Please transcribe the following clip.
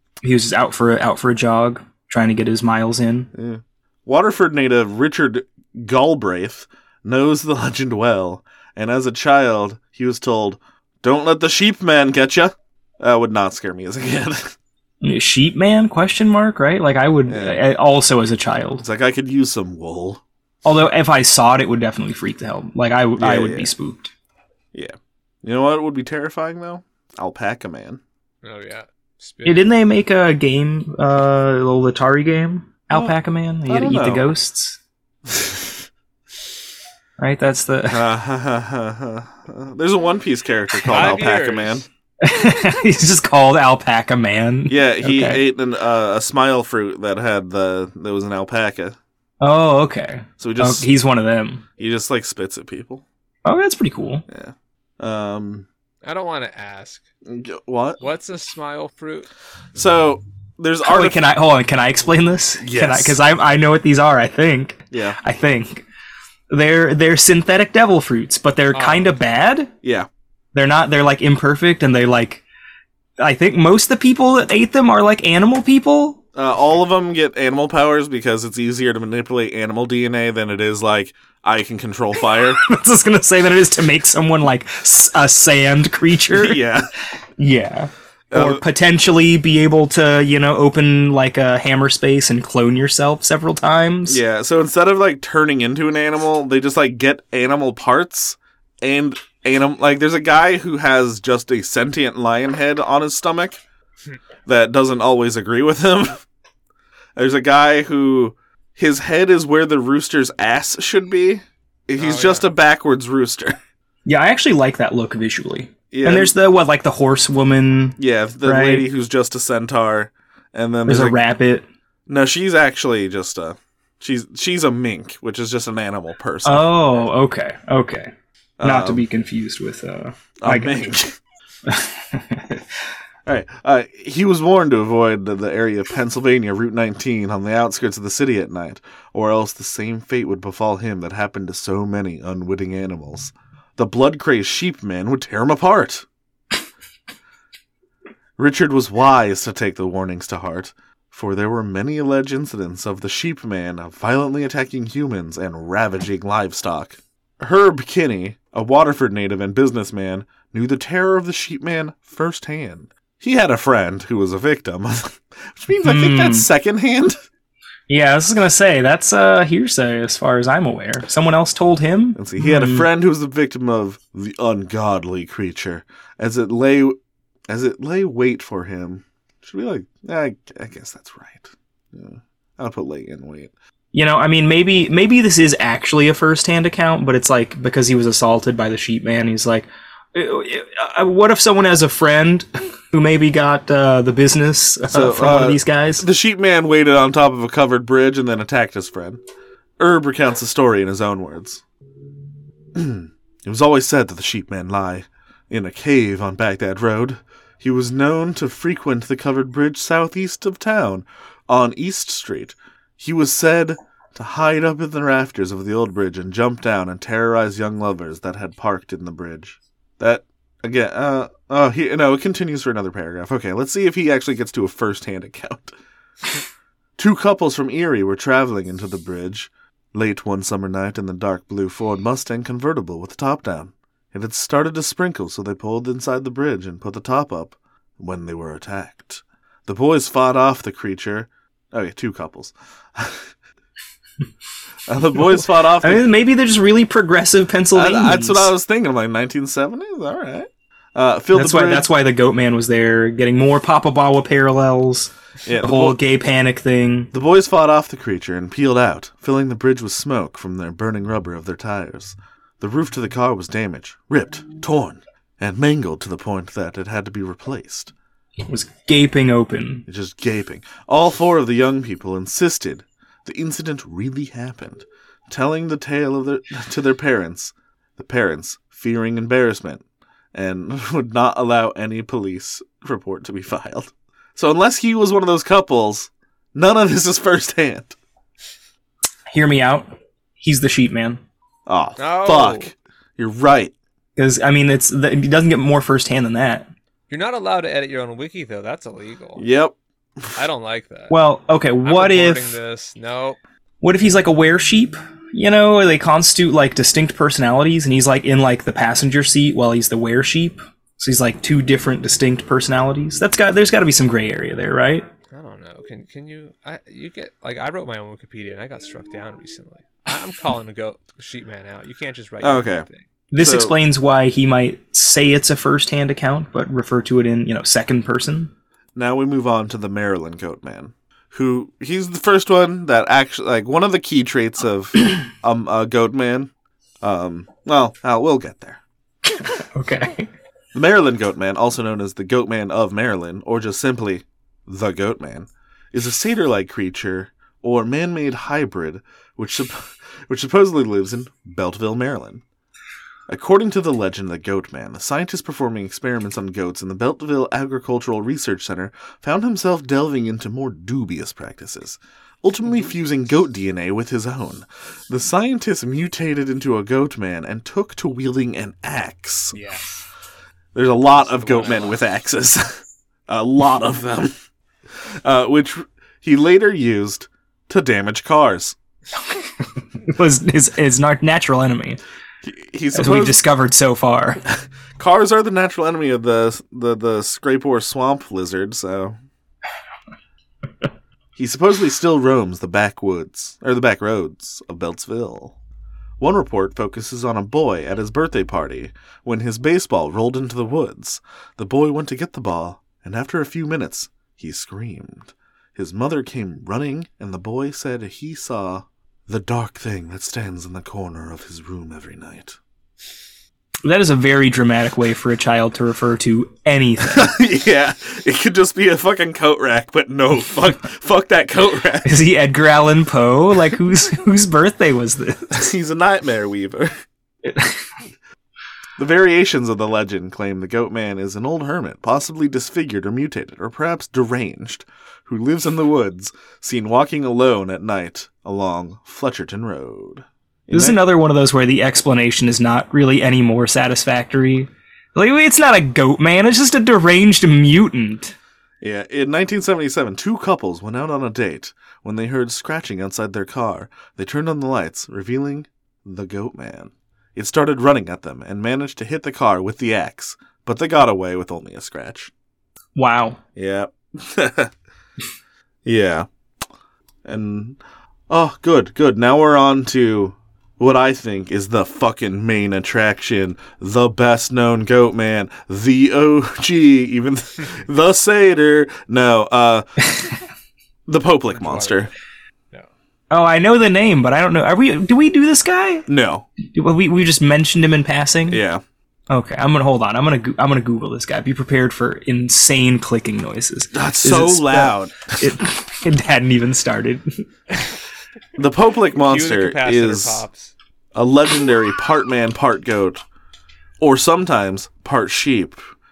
He was just out for a, out for a jog, trying to get his miles in. Yeah. Waterford native Richard Galbraith knows the legend well, and as a child, he was told, "Don't let the sheep man get you." That would not scare me as a kid. Sheep man? Question mark? Right? Like I would Yeah. I- also as a child. it's like I could use some wool. Although if I saw it, it would definitely freak the hell. Like I, w- I Yeah, would yeah. be spooked. You know what would be terrifying though? Alpaca man. Oh, yeah. Spit. Yeah, didn't they make a game, uh, a little Atari game, Oh, Alpaca Man? You I had to don't eat the know. ghosts, right? That's the Uh, There's a One Piece character called Five Alpaca years. Man. he's just called Alpaca Man. Yeah, he Okay. ate an, uh, a smile fruit that had the that was an alpaca. Oh, okay. So he just oh, he's one of them. he just like spits at people. Oh, that's pretty cool. Um, I don't want to ask. g- what? What's a smile fruit? So there's Oh, art. Wait, can I hold on? Can I explain this? Yes. Because I, I know what these are. I think. yeah, I think they're they're synthetic devil fruits, but they're Oh. kind of bad. yeah. They're not. They're like imperfect, and they like. I think most of the people that ate them are like animal people. Uh, all of them get animal powers because it's easier to manipulate animal DNA than it is like I can control fire. I was just gonna say that it is to make someone like s- a sand creature. yeah. Yeah. Uh, Or potentially be able to, you know, open like a hammer space and clone yourself several times. Yeah, so instead of like turning into an animal, they just like get animal parts and animal like there's a guy who has just a sentient lion head on his stomach that doesn't always agree with him. there's a guy who his head is where the rooster's ass should be. He's Oh, just yeah. a backwards rooster. Yeah, I actually like that look visually. Yeah. And there's the what, like the horse woman. yeah, the right. lady who's just a centaur and then There's there's, a a, rabbit. No, she's actually just a she's she's a mink, which is just an animal person. Oh, okay, okay. Not to Um, be confused with uh, a I got mink. All right. Uh, he was warned to avoid the, the area of Pennsylvania Route 19 on the outskirts of the city at night, or else the same fate would befall him that happened to so many unwitting animals. The blood crazed sheepman would tear him apart. Richard was wise to take the warnings to heart, for there were many alleged incidents of the sheepman violently attacking humans and ravaging livestock. Herb Kinney, a Waterford native and businessman, knew the terror of the sheepman firsthand. He had a friend who was a victim, which means I think that's Hmm. secondhand. yeah, I was just gonna say that's uh, hearsay as far as I'm aware. Someone else told him. Let's see. He had a Hmm. friend who was the victim of the ungodly creature, as it lay, as it lay wait for him. Should we like? I, I guess that's right. Yeah. I'll put lay in wait. You know, I mean, maybe maybe this is actually a first-hand account, but it's like because he was assaulted by the sheep man, he's like, "Uh, uh, what if someone has a friend who maybe got uh, the business uh, So, from one uh, of these guys? The sheepman waited on top of a covered bridge and then attacked his friend. Erb recounts the story in his own words. it was always said that the sheepman lie in a cave on Baghdad Road. He was known to frequent the covered bridge southeast of town on East Street. He was said to hide up in the rafters of the old bridge and jump down and terrorize young lovers that had parked in the bridge. That again, uh, oh, he, no, it continues for another paragraph. Okay, let's see if he actually gets to a first-hand account. Two couples from Erie were traveling into the bridge late one summer night in the dark blue Ford Mustang convertible with the top down. It had started to sprinkle, so they pulled inside the bridge and put the top up when they were attacked. The boys fought off the creature. Okay, two couples. and the boys fought off the I mean, maybe they're just really progressive Pennsylvania. I- that's what I was thinking. I'm like 1970s. All right. Uh, filled That's the why. bridge. That's why the goat man was there, getting more Papa Bawa parallels. the Yeah, the whole bo- gay panic thing. The boys fought off the creature and peeled out, filling the bridge with smoke from their burning rubber of their tires. The roof to the car was damaged, ripped, torn, and mangled to the point that it had to be replaced. was gaping open. It's just gaping. All four of the young people insisted the incident really happened, telling the tale of their, to their parents. The parents, fearing embarrassment, and would not allow any police report to be filed. So unless he was one of those couples, none of this is firsthand. Hear me out. He's the sheep man. Oh, No. fuck! You're right. Because I mean, it's the, it doesn't get more firsthand than that. You're not allowed to edit your own wiki though. That's illegal. Yep. I don't like that. Well, okay. I'm What recording if? this? No. What if he's like a were sheep? You know, they constitute like distinct personalities, and he's like in like the passenger seat while he's the were sheep. So he's like two different distinct personalities. That's got there's got to be some gray area there, right? I don't know. Can can you? I you get like I wrote my own Wikipedia and I got struck down recently. I- I'm calling a goat sheep man out. You can't just write. your own Okay. thing. This So- explains why he might say it's a first-hand account, but refer to it in you know second person. Now we move on to the Maryland goat man, who he's the first one that actually like one of the key traits of um a goat man. Um, well, uh, we'll get there. Okay. The Maryland goat man, also known as the goat man of Maryland, or just simply the goat man, is a satyr-like creature or man-made hybrid which sup- which supposedly lives in Beltville, Maryland. According to the legend, the Goat Man, a scientist performing experiments on goats in the Beltville Agricultural Research Center, found himself delving into more dubious practices, ultimately Mm-hmm. fusing goat DNA with his own. The scientist mutated into a goat man and took to wielding an axe. Yeah. There's a lot of the one goat I men like. with axes. a lot of them. Uh, which he later used to damage cars. was his his not natural enemy, He, he as we've supposed- discovered so far. cars are the natural enemy of the the the scrape or swamp lizard, so he supposedly still roams the backwoods or the back roads of Beltsville. One report focuses on a boy at his birthday party when his baseball rolled into the woods. The boy went to get the ball, and after a few minutes, he screamed. His mother came running, and the boy said he saw the dark thing that stands in the corner of his room every night. That is a very dramatic way for a child to refer to anything. yeah, it could just be a fucking coat rack, but no, fuck, fuck that coat rack. Is he Edgar Allan Poe? Like whose whose birthday was this? He's a nightmare weaver. the variations of the legend claim the goat man is an old hermit, possibly disfigured or mutated, or perhaps deranged, who lives in the woods, seen walking alone at night along Fletcherton Road. In This is that- another one of those where the explanation is not really any more satisfactory. Like it's not a goat man, it's just a deranged mutant. Yeah, in 1977, two couples went out on a date. When they heard scratching outside their car, they turned on the lights, revealing the Goat Man. It started running at them and managed to hit the car with the axe, but they got away with only a scratch. Wow. Yeah. yeah. And oh, good, good. Now we're on to what I think is the fucking main attraction, the best known goat man, the OG, even the satyr. No, uh the Poplick monster. Oh, I know the name, but I don't know. Are we? Do we do this guy? No. Do- We we just mentioned him in passing. Yeah. Okay, I'm gonna hold on. I'm gonna go- I'm gonna Google this guy. Be prepared for insane clicking noises. That's Is so it spell- loud. It, it hadn't even started. The Poplick Cue monster the capacitor is pops. a legendary part man, part goat, or sometimes part sheep